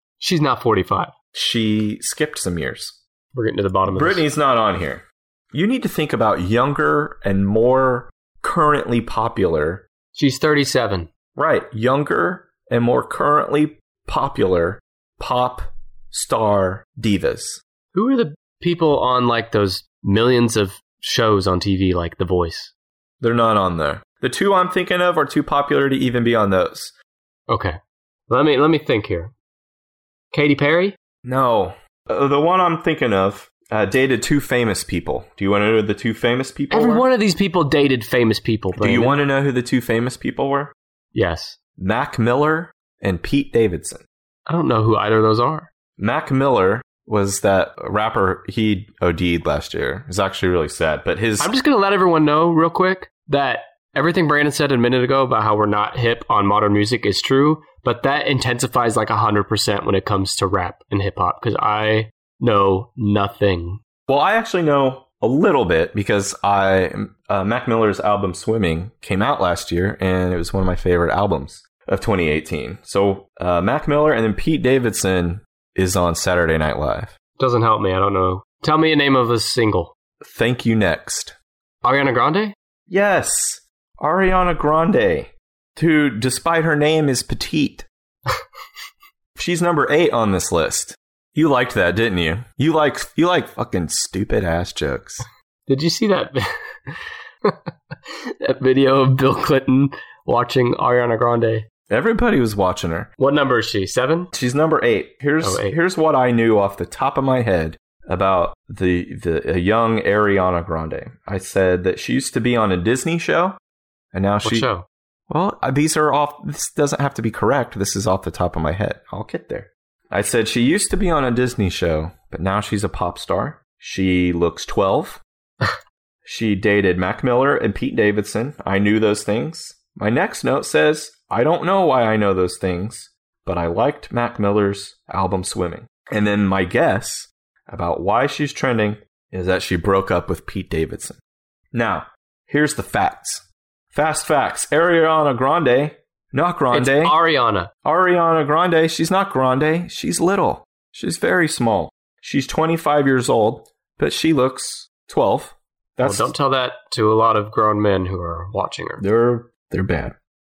She's not 45. She skipped some years. We're getting to the bottom of this. Britney's not on here. You need to think about younger and more currently popular. She's 37. Right, younger and more currently popular pop star divas. Who are the people on like those millions of shows on TV like The Voice? They're not on there. The two I'm thinking of are too popular to even be on those. Okay. Let me let me think here. Katy Perry? No. Uh, the one I'm thinking of uh, dated two famous people. Do you want to know who the two famous people Every were? one of these people dated famous people. Do you Brandon. want to know who the two famous people were? Yes. Mac Miller and Pete Davidson. I don't know who either of those are. Mac Miller was that rapper he OD'd last year. It's actually really sad, but his I'm just going to let everyone know real quick that everything Brandon said a minute ago about how we're not hip on modern music is true, but that intensifies like 100% when it comes to rap and hip hop because I know nothing. Well, I actually know a little bit because I uh, Mac Miller's album Swimming came out last year, and it was one of my favorite albums of 2018. So uh, Mac Miller and then Pete Davidson is on Saturday Night Live. Doesn't help me. I don't know. Tell me a name of a single. Thank you next. Ariana Grande? Yes, Ariana Grande, who, despite her name, is petite. She's number eight on this list. You liked that, didn't you? You like you like fucking stupid ass jokes. Did you see that that video of Bill Clinton watching Ariana Grande? Everybody was watching her. What number is she? Seven? She's number eight. Here's Oh, eight. here's what I knew off the top of my head about the the uh, young Ariana Grande. I said that she used to be on a Disney show, and now What she. show? Well, uh, these are off. This doesn't have to be correct. This is off the top of my head. I'll get there. I said she used to be on a Disney show, but now she's a pop star. She looks twelve. she dated Mac Miller and Pete Davidson. I knew those things. My next note says, "I don't know why I know those things." but I liked Mac Miller's album Swimming. And then my guess about why she's trending is that she broke up with Pete Davidson. Now, here's the facts. Fast facts. Ariana Grande, not Grande. It's Ariana. Ariana Grande, she's not Grande. She's little. She's very small. She's 25 years old, but she looks 12. That's well, don't tell that to a lot of grown men who are watching her. they're they're bad.